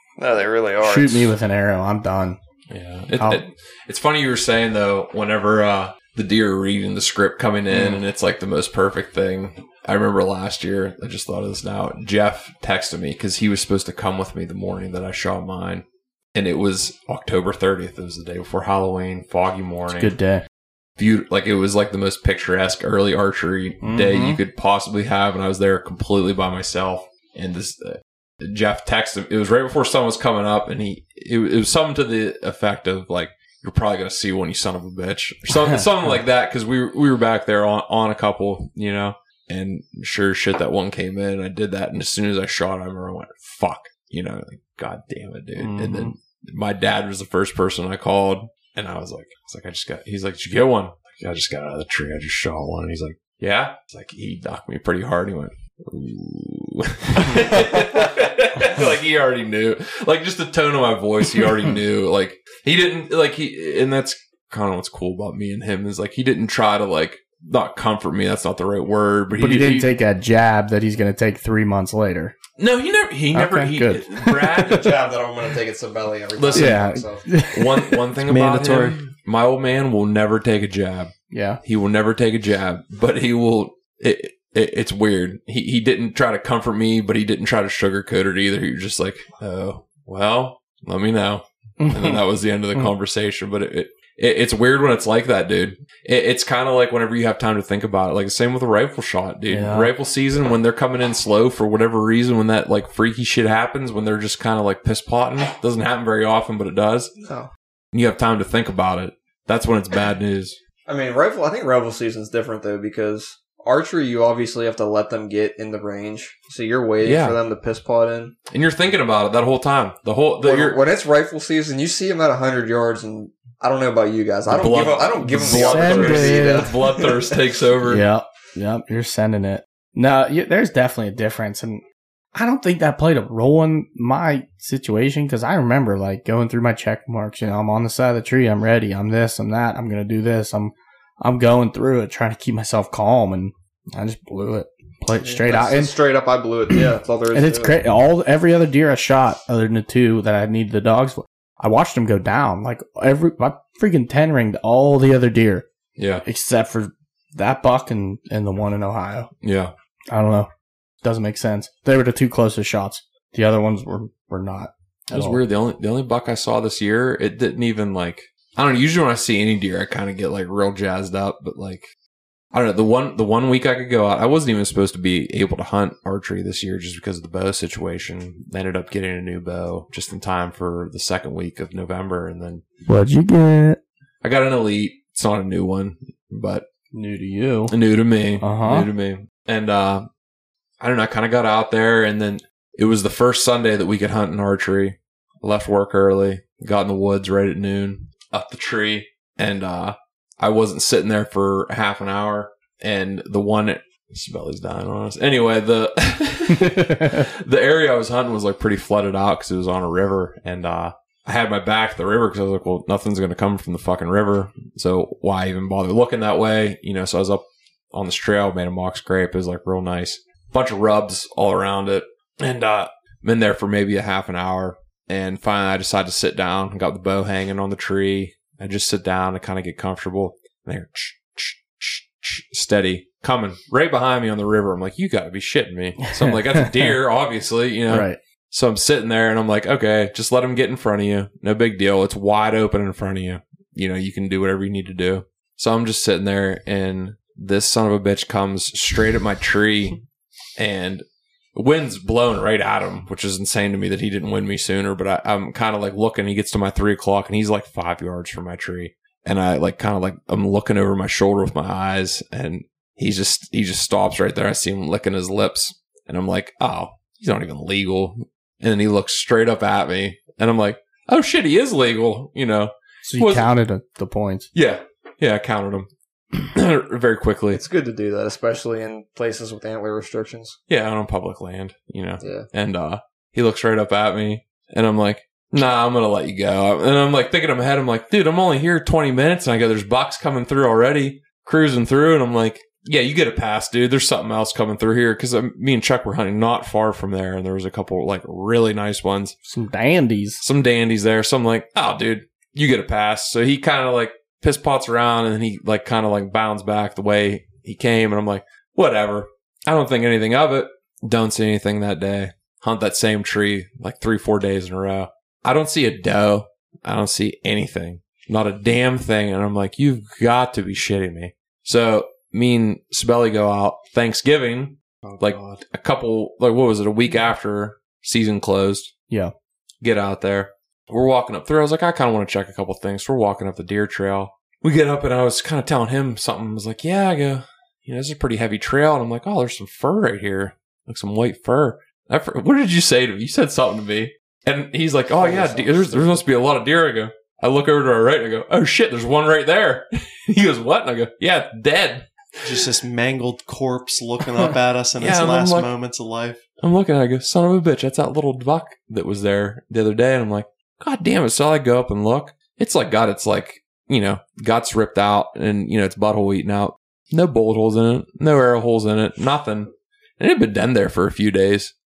No, they really I are. shoot It's- me with an arrow, I'm done. Yeah, it, I'll- it- it's funny you were saying though. Whenever uh, the deer are reading the script coming in, Mm. and it's like the most perfect thing. I remember last year. I just thought of this now. Jeff texted me because he was supposed to come with me the morning that I shot mine, and it was October 30th. It was the day before Halloween, foggy It's a morning. good day. Beaut- like it was like the most picturesque early archery day Mhm. you could possibly have, and I was there completely by myself. And this uh, Jeff texted. It was right before sun was coming up, and he it, it was something to the effect of like you're probably gonna see one, you son of a bitch, or something, something like that. Because we were- we were back there on on a couple, you know, and sure as shit that one came in. And I did that, and as soon as I shot, I remember I went fuck, you know, like god damn it, dude. And then Mm-hmm. my dad was the first person I called, and I was like, it's like I just got. He's like, did you get one? Like, I just got out of the tree. I just shot one. And he's like, yeah. It's like he knocked me pretty hard. He went. Ooh. like he already knew like just the tone of my voice he already knew like he didn't like he and that's kind of what's cool about me and him is like he didn't try to like not comfort me. That's not the right word. But, But he didn't take that jab that he's going to take three months later. No, he never. He never. Okay, he, good. Brad. Jab that I'm going to take at Sabelli every time. Listen. Yeah. So, one one thing about Mandatory. him, my old man will never take a jab. Yeah. He will never take a jab, but he will. It, it, it's weird. He he didn't try to comfort me, but he didn't try to sugarcoat it either. He was just like, "Oh, well, let me know." and then that was the end of the Mhm. conversation. But it, it, it it's weird when it's like that, dude. It, it's kind of like whenever you have time to think about it. Like the same with a rifle shot, dude. Yeah. Rifle season when they're coming in slow for whatever reason, when that like freaky shit happens, when they're just kind of like piss potting. Doesn't happen very often, but it does. no. And you have time to think about it. That's when it's bad news. I mean, rifle. I think rifle season's different though because archery, you obviously have to let them get in the range, so you're waiting Yeah. for them to piss pot in. And you're thinking about it that whole time. The whole the, when, you're, when it's rifle season, you see them at hundred yards, and I don't know about you guys. I don't Blood- give. Them, I don't give them the bloodthirst. opportunity. the To, bloodthirst takes over. Yep. Yep. You're sending it. No, you, there's definitely a difference. And I don't think that played a role in my situation because I remember like going through my check marks. You know, I'm on the side of the tree. I'm ready. I'm this. I'm that. I'm going to do this. I'm, I'm going through it trying to keep myself calm. And I just blew it. Played straight out. That's- And straight up, I blew it. Yeah, that's all there is. and to it's it. great. All every other deer I shot, other than the two that I needed the dogs for, I watched them go down. Like every I freaking ten ringed all the other deer Yeah, except for that buck and and the one in Ohio. yeah. I don't know. Doesn't make sense. They were the two closest shots. The other ones were were not. It at was all. weird. The only the only buck I saw this year, it didn't even like. I don't know. Usually when I see any deer, I kind of get like real jazzed up. But like, I don't know. The one the one week I could go out, I wasn't even supposed to be able to hunt archery this year just because of the bow situation. I ended up getting a new bow just in time for the second week of November, and then What'd you get? I got an elite. It's not a new one, but New to you. New to me. Uh-huh. New to me. And uh I don't know, I kinda got out there and then it was the first Sunday that we could hunt in archery. Left work early, got in the woods right at noon, up the tree, and uh I wasn't sitting there for half an hour and the one Smelly's dying on us. Anyway, the the area I was hunting was like pretty flooded out because it was on a river, and uh, I had my back to the river because I was like, well, nothing's going to come from the fucking river, so why even bother looking that way? You know, so I was up on this trail, made a mock scrape. It was like real nice, bunch of rubs all around it, and uh, been there for maybe a half an hour, and finally I decided to sit down. I got the bow hanging on the tree. I just sit down and kind of get comfortable. And they're steady coming right behind me on the river. I'm like, you got to be shitting me. So I'm like, that's a deer, obviously, you know. Right. So I'm sitting there and I'm like, okay, just let him get in front of you. No big deal. It's wide open in front of you. You know, you can do whatever you need to do. So I'm just sitting there and this son of a bitch comes straight at my tree and the wind's blowing right at him, which is insane to me that he didn't win me sooner. But I, I'm kind of like looking. He gets to my three o'clock and he's like five yards from my tree. And I like kind of like, I'm looking over my shoulder with my eyes and he's just, he just stops right there. I see him licking his lips and I'm like, oh, he's not even legal. And then he looks straight up at me and I'm like, oh shit, he is legal, you know? So you Was- counted the- the points. Yeah. Yeah. I counted him very quickly. It's good to do that, especially in places with antler restrictions. Yeah. And on public land, you know? Yeah. And uh, he looks right up at me, and I'm like, "Nah, I'm gonna let you go." And I'm like thinking in my head, I'm like, "Dude, I'm only here 20 minutes," and I go, "There's bucks coming through already, cruising through," and I'm like, "Yeah, you get a pass, dude. There's something else coming through here." Because me and Chuck were hunting not far from there, and there was a couple like really nice ones, Some dandies. some dandies there. So I'm like, "Oh, dude, you get a pass." So he kind of like piss pots around, and then he like kind of like bounds back the way he came, and I'm like, "Whatever." I don't think anything of it. Don't see anything that day hunt that same tree like three, four days in a row. I don't see a doe. I don't see anything, not a damn thing. And I'm like, you've got to be shitting me. So me and Smelly go out Thanksgiving, like a couple, like what was it, a week after season closed. Yeah. Get out there. We're walking up through. I was like, I kind of want to check a couple things. We're walking up the deer trail. We get up and I was kind of telling him something. I was like, yeah, I go, you know, this is a pretty heavy trail. And I'm like, oh, there's some fur right here, like some white fur. I, fr- what did you say to me? You said something to me. And he's like, oh, yeah, deer, there's, there's supposed to be a lot of deer. I go, I look over to our right and I go, oh shit, there's one right there. he goes, what? And I go, yeah, it's dead. Just this mangled corpse looking up at us in Yeah, its and I'm last like- moments of life. I'm looking at it, I go, son of a bitch, that's that little buck that was there the other day. And I'm like, God damn it. So I go up and look. It's like, God, it's like, you know, guts ripped out and, you know, its butthole eaten out. No bullet holes in it. No arrow holes in it. Nothing. And it had been dead there for a few days.